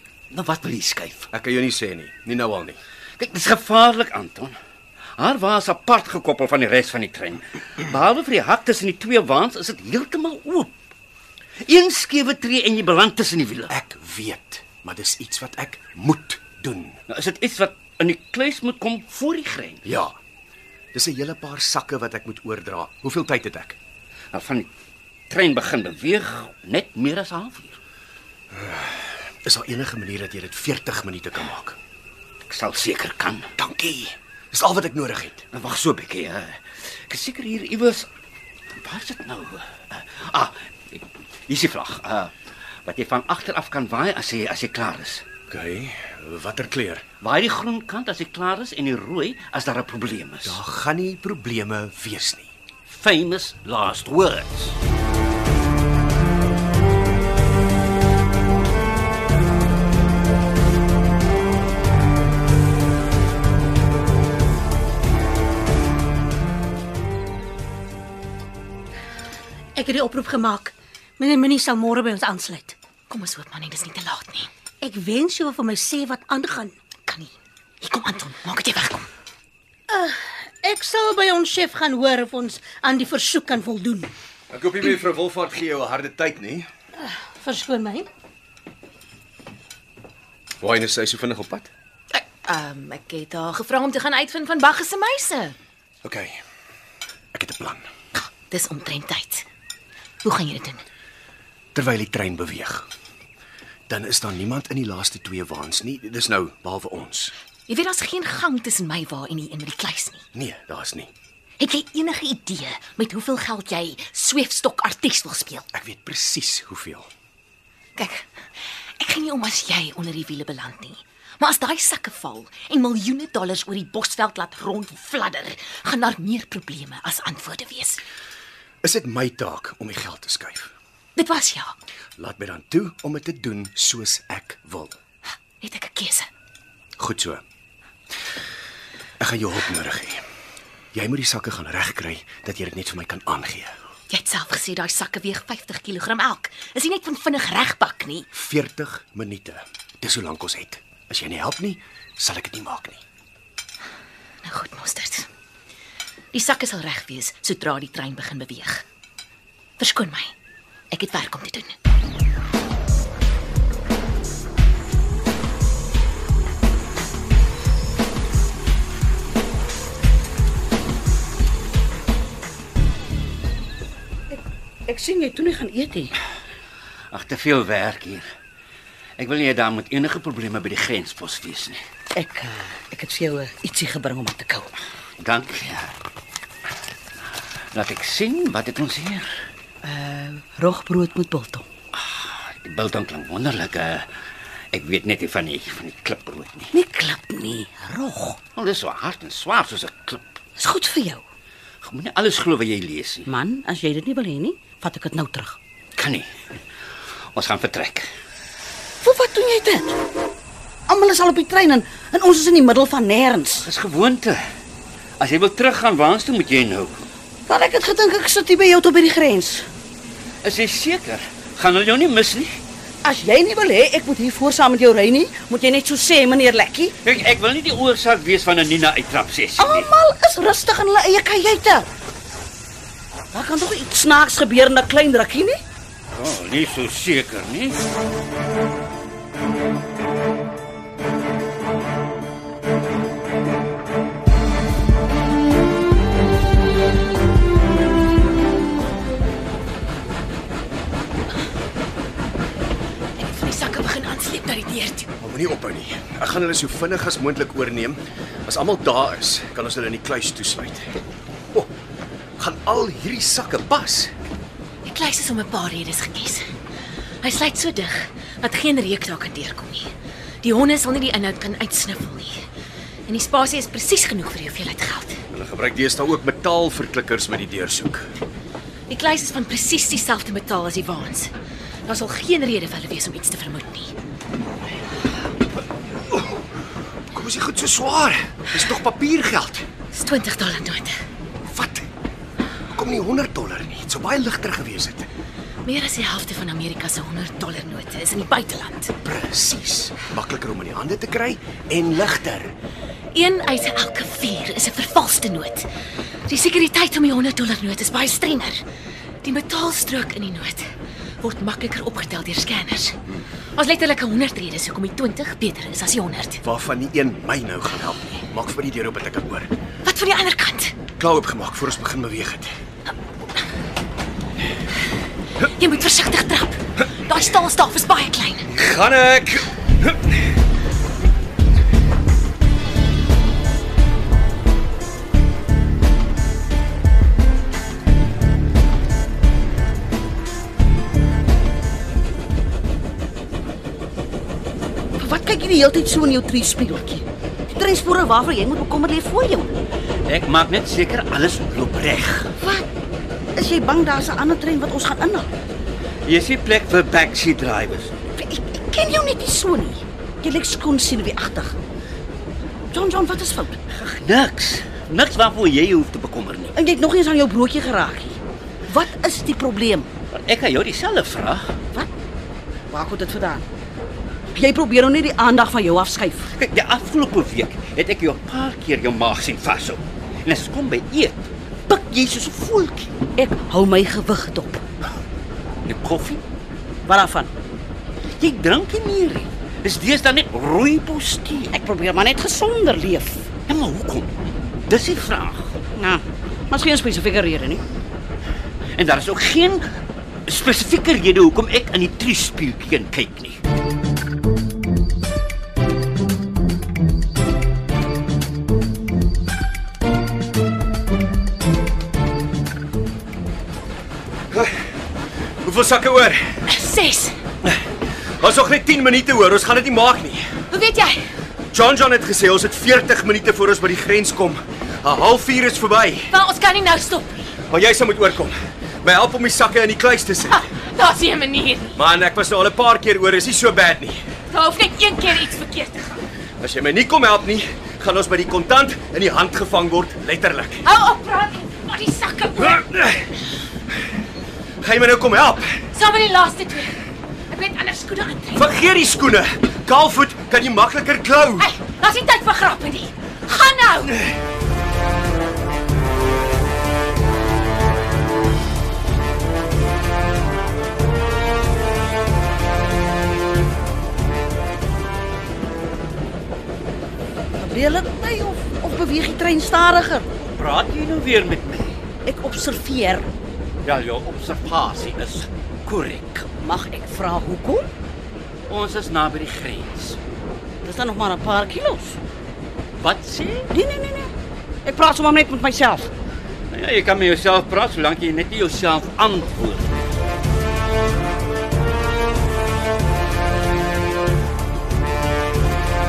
Nou wat wil jy skuif? Ek kan jou nie sê nie, nie nou al nie. Kyk, dis gevaarlik, Anton. Haar waas apart gekoppel van die res van die trein. Behalwe vir die hak tussen die twee waans is dit heeltemal oop. Een skewe tree en jy beland tussen die wiele. Ek weet, maar dis iets wat ek moet doen. Nou is dit iets wat in die kluis moet kom voor die grein. Ja. Dis 'n hele paar sakke wat ek moet oordra. Hoeveel tyd het ek? Nou van die trein begin beweeg net meer as 'n halfuur. Is daar enige manier dat jy dit 40 minute kan maak? Ek sal seker kan. Dankie. Dis al wat ek nodig het. Nou wag so 'n bietjie. hè. Ek is seker hier iewers. Waar is dit nou? Eh, Ah, ek- hier is die vlag. Uh, wat jy van agter af kan waai as jy as jy klaar is. OK. Watter kleur? Waai die groen kant as hy klaar is en die rooi as daar 'n probleem is. Daar gaan nie probleme wees nie. Ja. Famous last words. Ek het die oproep gemaak. Meneer Minnie sal môre by ons aansluit. Kom ons hoop maar net nee, dis nie te laat nie. Ek wens jy wil vir my sê wat aangaan. Kan nie. Hier kom Anton, maak dit wegkom. Ek sal by ons chef gaan hoor of ons aan die versoek kan voldoen. Ek hoop nie mevrou Wolfhard gee jou 'n harde tyd nie. Verskoon my. Waarheen is sy so vinnig op pad? Ehm um, ek het haar gevra om te gaan uitvind van Bagge se meise. OK. Ek het 'n plan. Dis omtrent tyd. Hoe gaan jy dit doen? Terwyl die trein beweeg, dan is daar niemand in die laaste twee waans nie. Dis nou behalwe ons. Jy weet daar's geen gang tussen my wa en die een met die kluis nie. Nee, daar's nie. Het jy enige idee met hoeveel geld jy sweefstok artiest wil speel? Ek weet presies hoeveel. Kyk. Ek gaan nie om as jy onder die wiele beland nie. Maar as daai sakke val en miljoene dollars oor die Bosveld laat rondfladder, gaan daar meer probleme as antwoorde wees. Is dit my taak om die geld te skuif? Dit was ja. Laat my dan toe om dit te doen soos ek wil. Het ek 'n keuse? Goed so. Ek gaan jou hulp nodig hê. Jy moet die sakke gaan regkry dat jy dit net vir my kan aangee. Jy het self gesê daai sakke weeg 50 kg elk. Is nie net van vinnig regpak nie. 40 minute. Dis hoe lank ons het. As jy nie help nie, sal ek dit nie maak nie. Nou goed, mosterd. Die sakke sal reg wees sodra die trein begin beweeg. Verskoon my. Ek het werk om te doen. Ek sien jy toe nie gaan eet nie. Ag, te veel werk hier. Ek wil nie hê daar moet enige probleme by die grenspos wees nie. Ek eh, ek het vir jou eh, ietsie gebring om te kou. Dankie. Laat ek sien wat het ons hier. Rogbrood met biltong. Die biltong klink wonderlik. eh. Ek weet net nie van die van die klipbrood nie. Nie klap nie, rog. Al dis so hard en swaar soos 'n klip. Is goed vir jou. Jy moet nie alles glo wat jy lees nie. Man, as jy dit nie wil hê nie, vat ek dit nou terug. Kan nie. Ons gaan vertrek. Vir wat doen jy dit? Almal is al op die trein en, en ons is in die middel van nêrens. Dis gewoonte. As jy wil teruggaan, waarheen toe moet jy nou? Wel ek het gedink ek sit hier by jou tot by die grens. Is jy seker? Gaan hulle jou nie mis nie? As jy nie wil hê ek moet hier voor saam met jou ry nie, moet jy net so sê, meneer Lekkie. Ek ek wil nie die oorsaak wees van 'n Nina uittrap sessie nie. Almal is rustig in hulle eie kajute. Daar kan tog iets snaaks gebeur in 'n klein rukkie nie? Oh, nie so seker nie. Ek het van die sakke begin aansleep na die deur toe. Maar moenie ophou nie. Ek gaan hulle so vinnig as moontlik oorneem. As almal daar is, kan ons hulle in die kluis toesluit. O, oh, gaan al hierdie sakke pas. Die kluis is om 'n paar redes gekies. Hy sluit so dig dat geen reuk daar kan deurkom nie. Die honde sal nie die inhoud kan uitsniffel nie. En die spasie is presies genoeg vir die hoeveelheid geld. Hulle gebruik deesdae ook metaalverklikkers met die deursoek. Die kluis is van presies dieselfde metaal as die waans. Daar sal geen rede vir hulle wees om iets te vermoed nie. Kom ons, dit goed so swaar. Dis tog papiergeld. Dis 20 dollar note. Wat? Kom nie 100 dollar nie. Dit sou baie ligter gewees het. Meer as die helfte van Amerika se 100 dollar note is in die buiteland. Presies. Makliker om in die hande te kry en ligter. Een uit elke 4 is 'n vervalste noot. Die sekuriteit om die 100 dollar noot is baie strenger. Die metaalstrook in die noot word makliker opgetel deur skanners. Ons letterlik 100 redes hoekom die 20 beter is as die 100. Waarvan nie een my nou gaan help nie. Maak vir die deur oop dat ek kan hoor. Wat van die ander kant? Klaar oopgemaak voor ons begin beweeg het. Jy moet versigtig trap. Daai staalstaaf is baie klein. Gaan ek. Vir wat kyk jy die hele tyd so in jou treespieeltjie? Die treinspore waarvoor jy moet bekommer lê voor jou. Ek maak net seker alles loop reg. Wat? Is jy bang daar's 'n ander trein wat ons gaan inhaal? Hier is nie plek vir backseat drivers. Ek, ek ken jou net nie so nie. Jy lyk skoon sielwigtig. John John, wat is fout? Niks. Niks waarvoor jy jou hoef te bekommer nie. En jy het nog eens aan jou broodjie geraak nie. Wat is die probleem? Ek kan jou dieselfde vra. Wat? Waar kom dit vandaan? Jy probeer nou net die aandag van jou afskuif. Kyk, die afgelope week het ek jou 'n paar keer jou maag sien vashou. En as dit kom by eet, pik jy soos 'n voeltjie. Ek hou my gewig dop. Die koffie, Wat daarvan? jy drink nie meer nie. Dis deesdae net rooibos tee. Ek probeer maar net gesonder leef. Ja, maar hoekom? Dis die vraag. Nou, maar geen spesifieke rede nie. En daar is ook geen spesifieke rede hoekom ek in die triespieeltjie kyk nie. Hoeveel sakke oor? 6. Ons nog net 10 minute hoor. Ons gaan dit nie maak nie. Hoe weet jy? John John het gesê ons het 40 minute voor ons by die grens kom. 'n Halfuur is verby. Want ons kan nie nou stop nie. Maar jy sal moet oorkom. My help om die sakke in die kluis te sit. Ah, Daar's nie 'n manier nie. Man, ek was nou al 'n paar keer oor, is nie so bad nie. Daar hoef net een keer iets verkeerd te gaan. As jy my nie kom help nie, gaan ons by die kontant in die hand gevang word, letterlik. Hou op praat en vat die sakke oor. Gaan jy my nou kom help? Saam met die laaste twee. Ek weet ander skoene aantrek. Vergeet die skoene. Kaalvoet kan jy makliker klou. Hey, daar's nie tyd vir grappe nie. Gaan nou. Beweeg dit my of of beweeg die trein stadiger? Praat jy nou weer met my? Ek observeer. Ja, jou observasie is korrek. Mag ek vra hoekom? Ons is naby die grens. Dis dan nog maar 'n paar kilos. Wat sê? Nee nee nee nee. Ek praat sommer net met myself. Nou ja, jy kan met jouself praat solank jy net nie jouself antwoord nie.